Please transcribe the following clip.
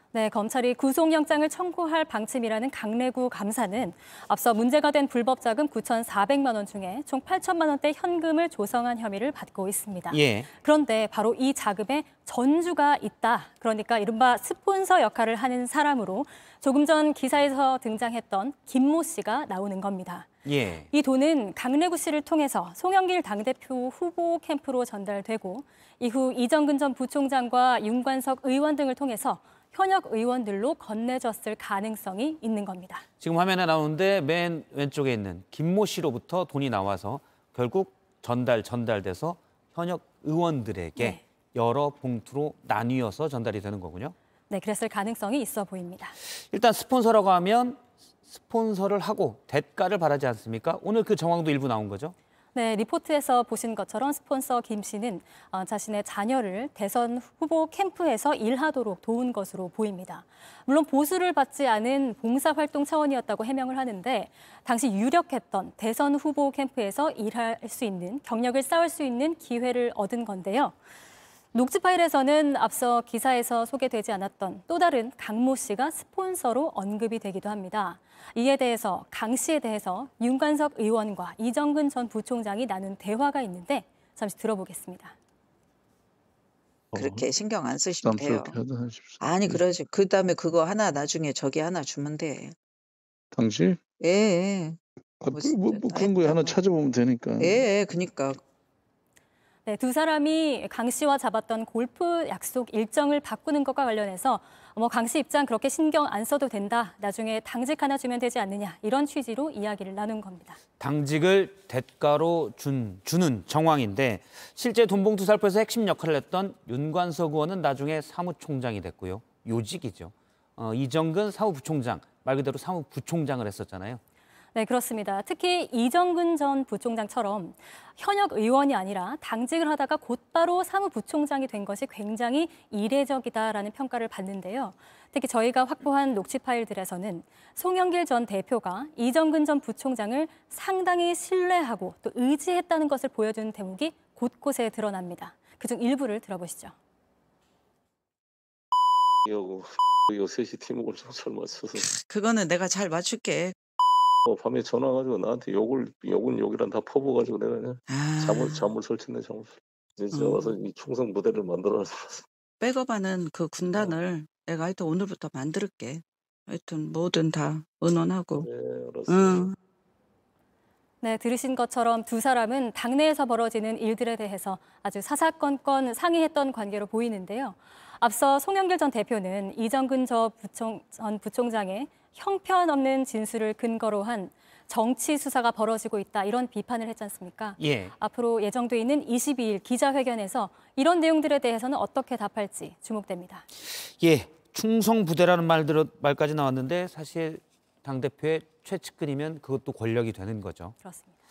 네, 검찰이 구속영장을 청구할 방침이라는 강래구 감사는 앞서 문제가 된 불법 자금 9,400만 원 중에 총 8천만 원대 현금을 조성한 혐의를 받고 있습니다. 예. 그런데 바로 이 자금에 전주가 있다. 그러니까 이른바 스폰서 역할을 하는 사람으로 조금 전 기사에서 등장했던 김모 씨가 나오는 겁니다. 예. 이 돈은 강래구 씨를 통해서 송영길 당대표 후보 캠프로 전달되고 이후 이정근 전 부총장과 윤관석 의원 등을 통해서 현역 의원들로 건네졌을 가능성이 있는 겁니다. 지금 화면에 나오는데 맨 왼쪽에 있는 김모 씨로부터 돈이 나와서 결국 전달 전달돼서 현역 의원들에게 네. 여러 봉투로 나뉘어서 전달이 되는 거군요. 네, 그랬을 가능성이 있어 보입니다. 일단 스폰서라고 하면 스폰서를 하고 대가를 바라지 않습니까? 오늘 그 정황도 일부 나온 거죠. 네, 리포트에서 보신 것처럼 스폰서 김 씨는 어, 자신의 자녀를 대선 후보 캠프에서 일하도록 도운 것으로 보입니다. 물론 보수를 받지 않은 봉사활동 차원이었다고 해명을 하는데 당시 유력했던 대선 후보 캠프에서 일할 수 있는 경력을 쌓을 수 있는 기회를 얻은 건데요. 녹취 파일에서는 앞서 기사에서 소개되지 않았던 또 다른 강모 씨가 스폰서로 언급이 되기도 합니다. 이에 대해서 강 씨에 대해서 윤관석 의원과 이정근 전 부총장이 나눈 대화가 있는데 잠시 들어보겠습니다. 그렇게 신경 안 쓰시면 돼요. 아니 그러지. 그 다음에 그거 하나 나중에 저기 하나 주면 돼. 당시 예, 예, 아, 뭐 그, 뭐, 뭐 그런 거에 하나. 찾아보면 되니까. 예, 예, 그니까 네, 두 사람이 강 씨와 잡았던 골프 약속 일정을 바꾸는 것과 관련해서 뭐 강 씨 입장 그렇게 신경 안 써도 된다. 나중에 당직 하나 주면 되지 않느냐. 이런 취지로 이야기를 나눈 겁니다. 당직을 대가로 준, 주는 정황인데 실제 돈봉투 살포에서 핵심 역할을 했던 윤관석 의원은 나중에 사무총장이 됐고요. 요직이죠. 어, 이정근 사무부총장, 말 그대로 사무부총장을 했었잖아요. 네, 그렇습니다. 특히 이정근 전 부총장처럼 현역 의원이 아니라 당직을 하다가 곧바로 사무부총장이 된 것이 굉장히 이례적이다라는 평가를 받는데요. 특히 저희가 확보한 녹취 파일들에서는 송영길 전 대표가 이정근 전 부총장을 상당히 신뢰하고 또 의지했다는 것을 보여주는 대목이 곳곳에 드러납니다. 그중 일부를 들어보시죠. 요 셋이 팀워크를 좀잘 맞춰서 그거는 내가 잘 맞출게. 어, 밤에 전화 가지고 나한테 욕을 욕은 욕이란 다 퍼부어가지고 내가 그냥 아, 잠을 잠을 설쳤네 잠을 진짜 음. 와서 이 충성 부대를 만들어서 백업하는 그 군단을 내가 하여튼 오늘부터 만들게. 하여튼 뭐든 다 의논하고. 네 알았어요. 응. 네, 들으신 것처럼 두 사람은 당내에서 벌어지는 일들에 대해서 아주 사사건건 상의했던 관계로 보이는데요. 앞서 송영길 전 대표는 이정근 저 부총, 전 부총장의 형편없는 진술을 근거로 한 정치 수사가 벌어지고 있다 이런 비판을 했지 않습니까? 예. 앞으로 예정돼 있는 22일 기자회견에서 이런 내용들에 대해서는 어떻게 답할지 주목됩니다. 예, 충성 부대라는 말들 말까지 나왔는데 사실 당 대표의 최측근이면 그것도 권력이 되는 거죠. 그렇습니다.